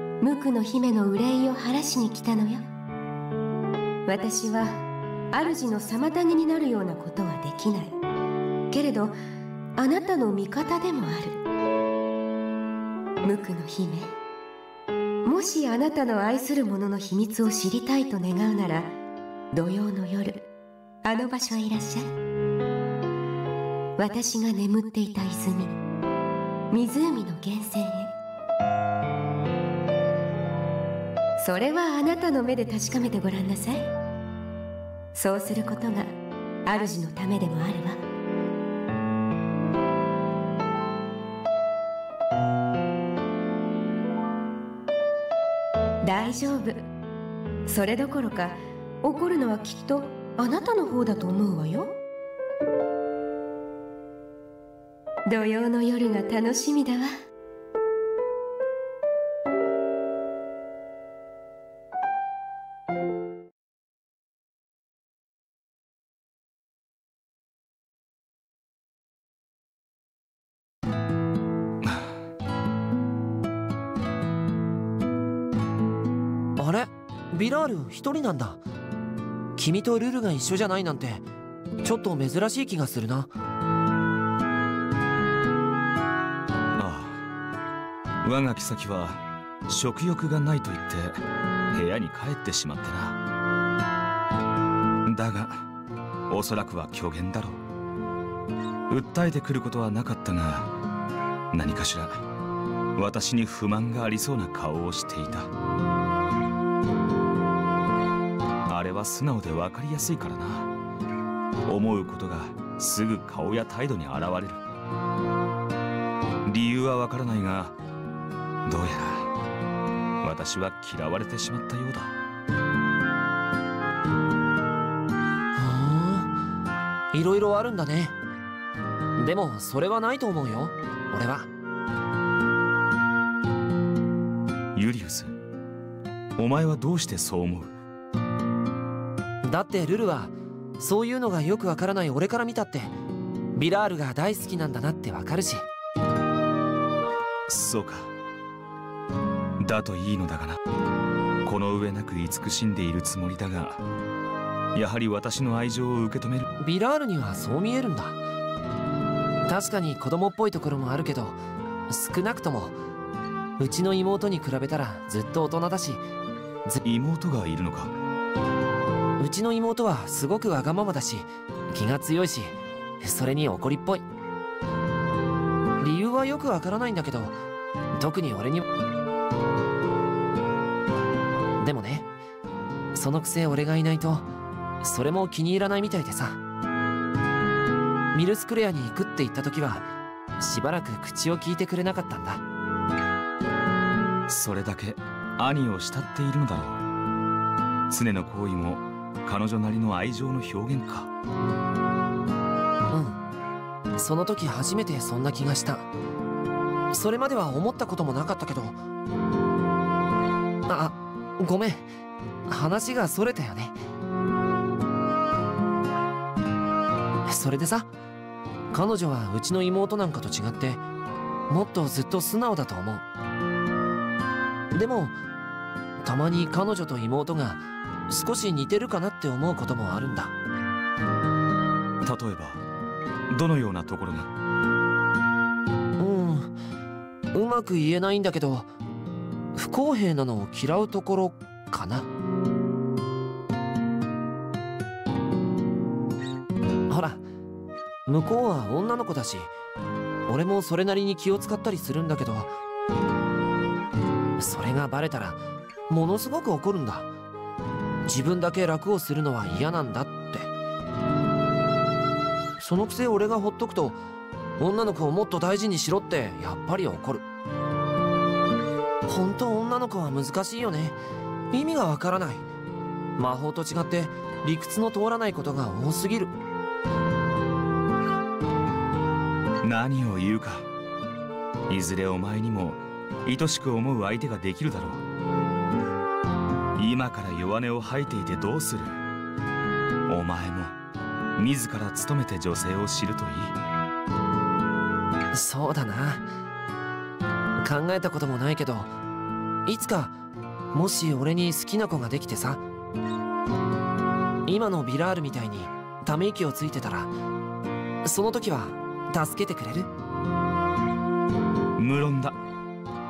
無垢の姫の憂いを晴らしに来たのよ。私は主の妨げになるようなことはできない。けれどあなたの味方でもある。無垢の姫もしあなたの愛する者の秘密を知りたいと願うなら土曜の夜あの場所へいらっしゃい。私が眠っていた泉湖の源泉へ。それはあなたの目で確かめてごらんなさい。そうすることが主のためでもあるわ。大丈夫。それどころか怒るのはきっとあなたの方だと思うわよ。土曜の夜が楽しみだわ。あれ？ビラール一人なんだ。君とルルが一緒じゃないなんてちょっと珍しい気がするな。我が妃は食欲がないと言って部屋に帰ってしまってな。だがおそらくは虚言だろう。訴えてくることはなかったが何かしら私に不満がありそうな顔をしていた。あれは素直で分かりやすいからな。思うことがすぐ顔や態度に現れる。理由はわからないがどうやら私は嫌われてしまったようだ。はあいろいろあるんだね。でもそれはないと思うよ。俺は。ユリウスお前はどうしてそう思う？だってルルはそういうのがよくわからない俺から見たってビラールが大好きなんだなってわかるし。そうかだといいのだがな。この上なく慈しんでいるつもりだがやはり私の愛情を受け止める。ビラールにはそう見えるんだ。確かに子供っぽいところもあるけど少なくともうちの妹に比べたらずっと大人だし妹がいるのか。うちの妹はすごくわがままだし気が強いしそれに怒りっぽい。理由はよくわからないんだけど特に俺にでそのくせ俺がいないとそれも気に入らないみたいでさ。ミルスクレアに行くって言った時はしばらく口を聞いてくれなかったんだ。それだけ兄を慕っているのだろう常の行為も彼女なりの愛情の表現か。うん。その時初めてそんな気がした。それまでは思ったこともなかったけど。あごめん話がそれたよね。それでさ彼女はうちの妹なんかと違ってもっとずっと素直だと思う。でもたまに彼女と妹が少し似てるかなって思うこともあるんだ。例えばどのようなところが？うんうまく言えないんだけど不公平なのを嫌うところかな向こうは女の子だし俺もそれなりに気を使ったりするんだけどそれがバレたらものすごく怒るんだ。自分だけ楽をするのは嫌なんだって。そのくせ俺がほっとくと女の子をもっと大事にしろってやっぱり怒る。本当女の子は難しいよね。意味がわからない。魔法と違って理屈の通らないことが多すぎる。何を言うか。いずれお前にも愛しく思う相手ができるだろう。今から弱音を吐いていてどうする。お前も自ら務めて女性を知るといい。そうだな。考えたこともないけどいつかもし俺に好きな子ができてさ。今のビラールみたいにため息をついてたらその時は助けてくれる？無論だ。